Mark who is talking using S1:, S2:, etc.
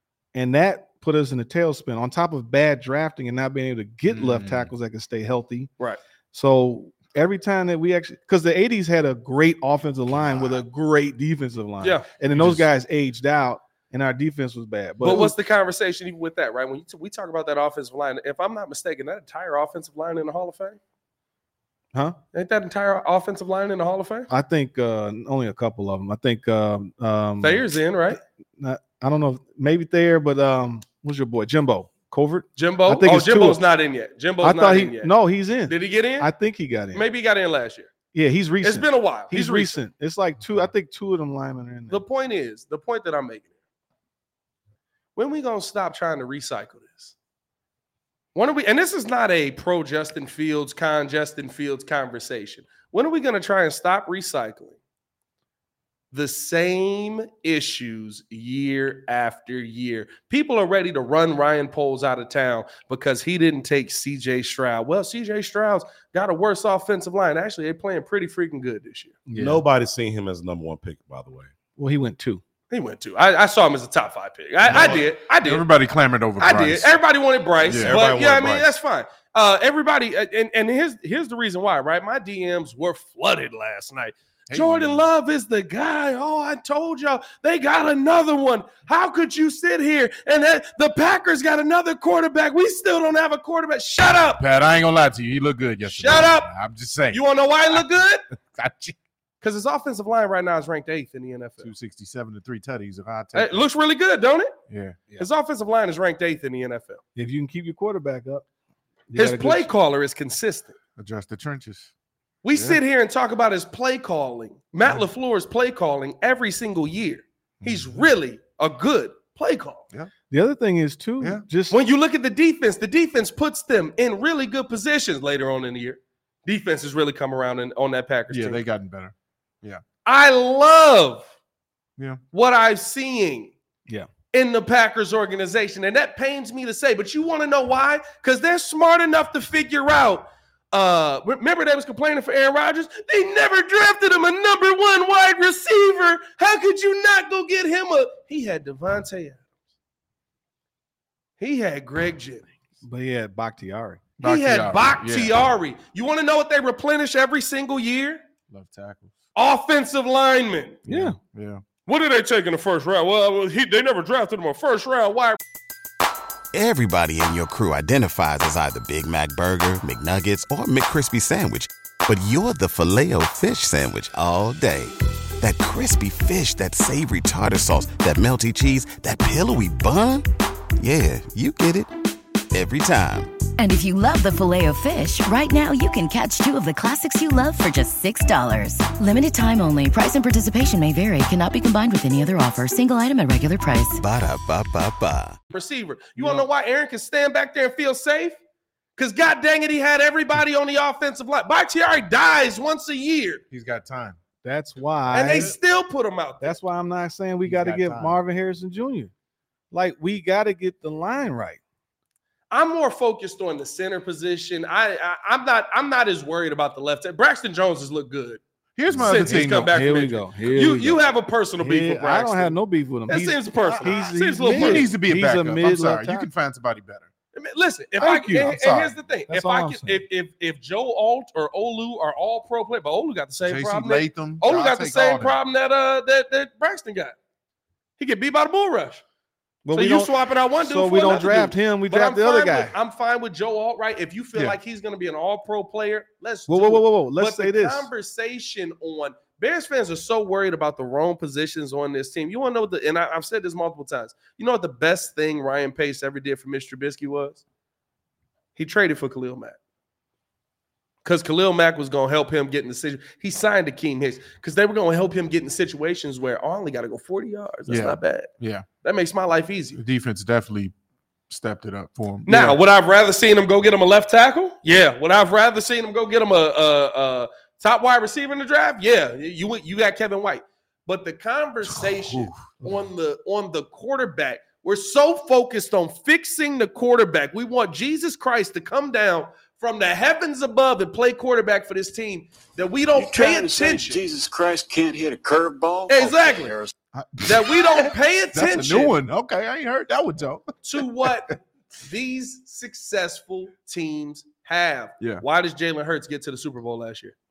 S1: And that put us in a tailspin on top of bad drafting and not being able to get left
S2: Mm.
S1: tackles that can stay healthy.
S3: Right.
S1: So every time that we actually because the 80s had a great offensive line with a great defensive line.
S3: Yeah.
S1: And then
S2: You
S1: those
S2: just-
S1: guys aged out and our defense was bad.
S3: But,
S1: But, it was-
S3: what's the conversation even with that, right? When you t- we talk about that offensive line, if I'm not mistaken, that entire offensive line in the Hall of Fame
S1: huh?
S3: ain't that entire offensive line in the Hall of Fame?
S1: I think uh, only a couple of them. I think um, um,
S3: Thayer's in, right?
S1: not- I don't know, if- maybe Thayer, but um, what's your boy Jimbo Covert?
S3: Jimbo.
S1: I think
S3: oh,
S1: it's two
S3: Jimbo's
S1: of-
S3: not in yet. Jimbo's
S1: I
S3: not
S1: thought he
S3: in yet.
S1: no, he's in.
S3: Did he get in?
S1: I think he got in.
S3: Maybe he got in last year.
S1: yeah, he's recent.
S3: It's been a while.
S1: he's, recent. It's like two. I think two of them linemen are in.
S3: The
S1: There.
S3: point is, the point that I'm making. When we gonna stop trying to recycle this? When are we? And this is not a pro Justin Fields, con Justin Fields conversation. When are we gonna try and stop recycling the same issues year after year? People are ready to run Ryan Poles out of town because he didn't take C.J. Stroud. Well, C.J. Stroud's got a worse offensive line. Actually, they're playing pretty freaking good this year.
S1: Yeah.
S4: Nobody's seen him as number one pick, by the way.
S1: Well, he went two.
S3: He went to. I, I saw him as a top five pick. I, I
S4: No.
S3: did. I did.
S2: Everybody clamored over.
S3: I
S2: Bryce.
S3: did. Everybody wanted Bryce.
S2: Yeah,
S3: but
S4: everybody
S3: yeah, I
S4: wanted
S3: mean,
S4: Bryce.
S3: that's fine. Uh, everybody, and, and here's here's the reason why, right? My DMs were flooded last night.
S2: Hey.
S3: Jordan Love is the guy. Oh, I told y'all they got another one. How could you sit here and that, the Packers got another quarterback? We still don't have a quarterback. Shut up.
S2: Pat, I ain't gonna lie to you. He looked good yesterday.
S3: Shut up.
S2: I'm just saying.
S3: You want to know why it look good?
S2: Got you.
S3: Because his offensive line right now is ranked eighth in the NFL.
S2: 267 to three tutties. If I
S3: Hey,
S2: take
S3: It looks really good, don't it?
S2: yeah.
S3: His offensive line is ranked eighth in the NFL.
S1: If you can keep your quarterback up, you
S3: His
S1: got a good
S3: play
S1: sh-
S3: caller is consistent.
S2: Adjust the trenches.
S3: We
S2: Yeah.
S3: sit here and talk about his play calling, Matt LaFleur's play calling every single year. He's
S2: Mm-hmm.
S3: really a good play call.
S1: The other thing is too,
S2: Yeah.
S1: just
S3: When you look at the defense, the defense puts them in really good positions later on in the year. Defense has really come around in, on that Packers
S2: Yeah,
S3: team.
S2: they gotten better.
S3: I love
S2: Yeah.
S3: what I'm seeing.
S1: Yeah.
S3: in the Packers organization. And that pains me to say, but you want to know why? Because they're smart enough to figure out. Uh, remember they was complaining for Aaron Rodgers. They never drafted him a number one wide receiver. How could you not go get him a? He had Devontae Adams. He had Greg Jennings.
S1: But he had Bakhtiari.
S3: He had
S2: Bakhtiari, yeah.
S3: Bakhtiari. You want to know what they replenish every single year?
S2: Left tackles.
S3: Offensive linemen.
S1: Yeah.
S2: Yeah.
S3: What did they take in the first round? Well, he, they never drafted him a first round wide.
S5: Everybody in your crew identifies as either Big Mac Burger, McNuggets, or McCrispy Sandwich. But you're the filet fish Sandwich all day. That crispy fish, that savory tartar sauce, that melty cheese, that pillowy bun. Yeah, you get it. Every time.
S6: And if you love the filet of fish, right now you can catch two of the classics you love for just $6. Limited time only. Price and participation may vary. Cannot be combined with any other offer. Single item at regular price.
S5: Ba-da-ba-ba-ba.
S3: receiver. You want to know why Aaron can stand back there and feel safe? Because God dang it, he had everybody on the offensive line. Bakhtiari dies once a year,
S2: He's got time.
S1: That's why.
S3: and they still put him out there.
S1: That's why I'm not saying we
S2: You
S1: got to
S2: got
S1: get
S2: time.
S1: Marvin Harrison Jr. Like we got to get the line right.
S3: I'm more focused on the center position. I, I I'm not I'm not as worried about the left. Braxton Jones has looked good.
S2: Here's my other
S3: Since he's
S2: thing.
S3: come
S2: though.
S3: back
S1: Here
S3: from
S1: we
S3: injury.
S1: go. Here
S3: You
S1: we go.
S3: you have a personal beef with
S1: Yeah, I
S3: Braxton.
S1: don't have no beef with him.
S3: that
S1: He's-
S3: seems personal.
S1: he's-
S3: seems a little
S2: He
S1: he's
S3: personal.
S2: needs to be a
S1: He's a
S2: backup. i I'm
S1: mid-left
S2: sorry. You
S1: tackle.
S2: can find somebody better.
S3: I mean, Listen, if
S2: Thank
S3: I
S2: you.
S3: and,
S2: I'm
S3: and
S2: sorry.
S3: here's the thing,
S1: That's
S3: if
S1: all
S3: I
S1: I'm
S3: can, if,
S1: saying.
S3: if if Joe Alt or Olu are all pro play, but Olu got the same
S2: Jason
S3: problem.
S2: Latham.
S3: Olu
S2: I'll
S3: got the
S2: take all
S3: same
S2: that.
S3: problem that uh that that Braxton got. He get beat by the bull rush.
S1: Well,
S3: so
S1: we
S3: you
S1: don't-
S3: swapping out one dude.
S1: so
S3: for
S1: we don't
S3: another
S1: draft
S3: dude.
S1: him. We
S3: But
S1: draft
S3: I'm
S1: the other
S3: fine
S1: guy.
S3: With, I'm fine with Joe Albright. If you feel
S1: Yeah.
S3: like he's going to be an All Pro player, let's.
S1: whoa,
S3: do
S1: whoa, whoa,
S3: it.
S1: whoa, whoa. Let's
S3: but
S1: say
S3: the
S1: this.
S3: conversation on Bears fans are so worried about the wrong positions on this team. You want to know what the and I, have said this multiple times. You know what the best thing Ryan Pace ever did for Mr. Trubisky was? He traded for Khalil Mack. Because Khalil Mack was going to help him get in the situation. He signed Akeem Hicks because they were going to help him get in situations where oh, I only got to go 40 yards. That's
S2: Yeah.
S3: not bad.
S2: Yeah.
S3: That makes my life easier.
S2: The defense definitely stepped it up for him.
S3: Now,
S2: Yeah.
S3: would I've rather seen him go get him a left tackle? Yeah. Would I've rather seen him go get him a, a, a top wide receiver in the draft? Yeah. You went- you got Kevin White, but the conversation on the on the quarterback, we're so focused on fixing the quarterback. We want Jesus Christ to come down from the heavens above and play quarterback for this team that we don't pay attention.
S7: Jesus Christ can't hit a curveball.
S3: Exactly. That we don't pay attention.
S2: That's a new one. Okay, I ain't heard that one, Joe.
S3: to what these successful teams have.
S2: Yeah.
S3: Why does Jalen Hurts get to the Super Bowl last year?